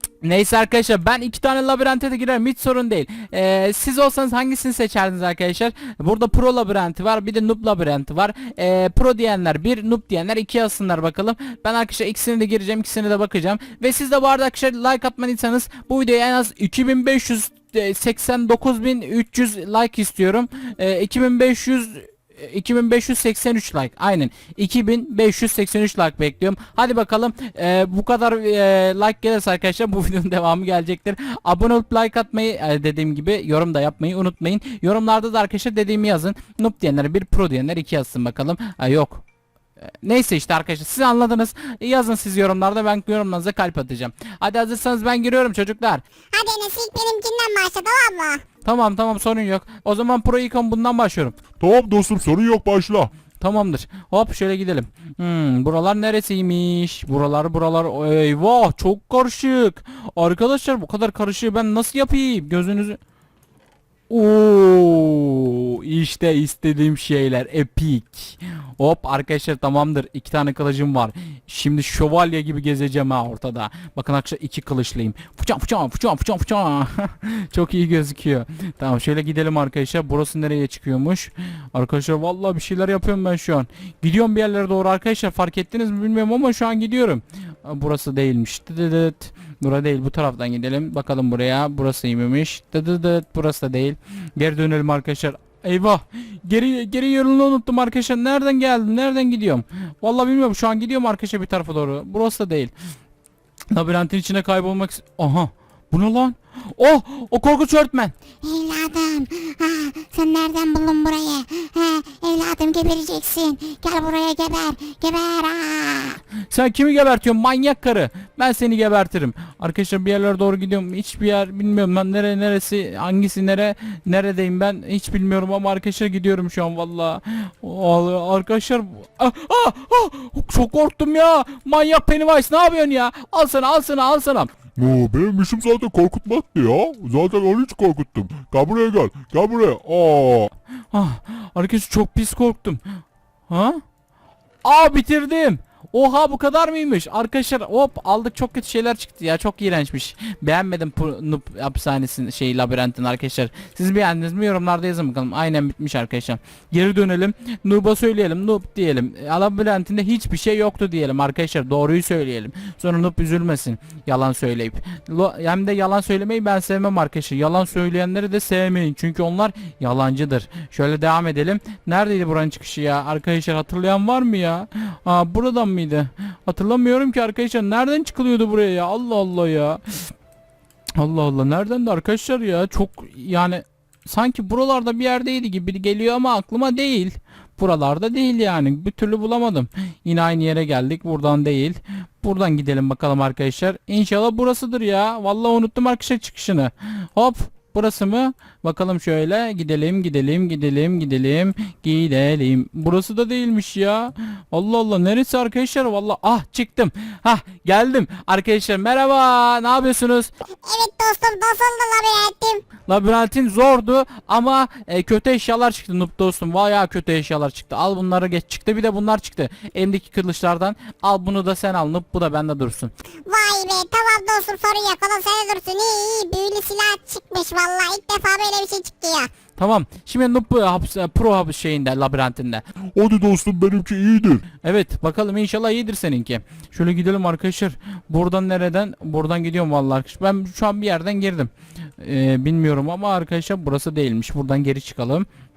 Neyse arkadaşlar ben iki tane labirente de girerim hiç sorun değil. Ee, siz olsanız hangisini seçerdiniz arkadaşlar? Burada pro labirenti var bir de noob labirenti var. Ee, pro diyenler bir noob diyenler iki yazsınlar bakalım. Ben arkadaşlar ikisini de gireceğim ikisini de bakacağım. Ve siz de bu arada arkadaşlar like atmadıysanız bu videoya en az 2500 e, 89.300 like istiyorum. Ee, 2500 2583 like. Aynen. 2583 like bekliyorum. Hadi bakalım. Ee, bu kadar e, like gelirse arkadaşlar bu videonun devamı gelecektir. Abone olup like atmayı e, dediğim gibi yorum da yapmayı unutmayın. Yorumlarda da arkadaşlar dediğimi yazın. Noob diyenler bir pro diyenler iki yazsın bakalım. Aa, yok. E, Neyse işte arkadaşlar siz anladınız yazın siz yorumlarda ben yorumlarınıza kalp atacağım hadi hazırsanız ben giriyorum çocuklar Hadi Enes ilk benimkinden başla tamam mı? Tamam tamam sorun yok o zaman pro ikon bundan başlıyorum Tamam dostum sorun yok başla. Tamamdır. Hop şöyle gidelim. Hmm, buralar neresiymiş? Buralar buralar. Eyvah çok karışık. Arkadaşlar bu kadar karışığı ben nasıl yapayım? Gözünüzü... Oo, işte istediğim şeyler epik. Hop arkadaşlar tamamdır. İki tane kılıcım var. Şimdi şövalye gibi gezeceğim ha ortada. Bakın arkadaşlar iki kılıçlıyım. Fıçam fıçam fıçam fıçam fıçam. Çok iyi gözüküyor. Tamam şöyle gidelim arkadaşlar. Burası nereye çıkıyormuş? Arkadaşlar vallahi bir şeyler yapıyorum ben şu an. Gidiyorum bir yerlere doğru arkadaşlar. Fark ettiniz mi bilmiyorum ama şu an gidiyorum. Burası değilmiş. Dıdıdıt. Bura değil bu taraftan gidelim. Bakalım buraya. Burasıymış. Dıdıdıt. Burası da değil. Geri dönelim arkadaşlar. Eyvah. Geri geri yolunu unuttum arkadaşlar. Nereden geldim? Nereden gidiyorum? Vallahi bilmiyorum. Şu an gidiyorum arkadaşlar bir tarafa doğru. Burası da değil. Labirentin içine kaybolmak Aha. Bu ne lan? Oh! O korkunç öğretmen. Evladım sen nereden buldun burayı? Ha, evladım gebereceksin. Gel buraya geber. Geber ha. Sen kimi gebertiyorsun manyak karı? Ben seni gebertirim. Arkadaşlar bir yerlere doğru gidiyorum. Hiçbir yer bilmiyorum ben nere neresi hangisi nere neredeyim ben hiç bilmiyorum ama arkadaşlar gidiyorum şu an valla. Arkadaşlar ah, ah, ah, çok korktum ya. Manyak Pennywise ne yapıyorsun ya? Al sana al sana al sana. Oo, benim işim zaten korkutmaktı ya. Zaten onu hiç korkuttum. Gel buraya gel. Gel buraya. Aa. Ah, arkadaşlar çok pis korktum. Ha? Aa bitirdim. Oha bu kadar mıymış? Arkadaşlar hop aldık çok kötü şeyler çıktı ya çok iğrençmiş. Beğenmedim noob hapishanesinin şey labirentin arkadaşlar. Siz beğendiniz mi yorumlarda yazın bakalım. Aynen bitmiş arkadaşlar. Geri dönelim. Noob'a söyleyelim. Noob diyelim. E, Labirentinde hiçbir şey yoktu diyelim arkadaşlar. Doğruyu söyleyelim. Sonra noob üzülmesin. Yalan söyleyip. Hem de yalan söylemeyi ben sevmem arkadaşlar. Yalan söyleyenleri de sevmeyin. Çünkü onlar yalancıdır. Şöyle devam edelim. Neredeydi buranın çıkışı ya? Arkadaşlar hatırlayan var mı ya? Aa buradan mıydı? Hatırlamıyorum ki arkadaşlar. Nereden çıkılıyordu buraya ya? Allah Allah ya. Allah Allah. Nereden de arkadaşlar ya? Çok yani sanki buralarda bir yerdeydi gibi geliyor ama aklıma değil. Buralarda değil yani. Bir türlü bulamadım. Yine aynı yere geldik. Buradan değil. Buradan gidelim bakalım arkadaşlar. İnşallah burasıdır ya. Vallahi unuttum arkadaşlar çıkışını. Hop. Burası mı? Bakalım şöyle gidelim gidelim gidelim gidelim gidelim. Burası da değilmiş ya. Allah Allah neresi arkadaşlar? Vallahi ah çıktım. Hah geldim. Arkadaşlar merhaba. Ne yapıyorsunuz? evet dostum nasıldı labirentim? Labirentin zordu ama e, kötü eşyalar çıktı Noob dostum. Bayağı kötü eşyalar çıktı. Al bunları geç çıktı. Bir de bunlar çıktı. Elimdeki kılıçlardan. Al bunu da sen al Noob. Bu da bende dursun. Vay be tamam dostum sorun yok oğlum sen de dursun iyi iyi silah çıkmış vallahi ilk defa böyle bir şey çıktı ya. Tamam. Şimdi Noob haps- e, Pro hapis şeyinde labirentinde. Hadi dostum benimki iyidir. Evet bakalım inşallah iyidir seninki. Şöyle gidelim arkadaşlar. Buradan nereden? Buradan gidiyorum vallahi arkadaşlar. Ben şu an bir yerden girdim. Ee, bilmiyorum ama arkadaşlar burası değilmiş. Buradan geri çıkalım.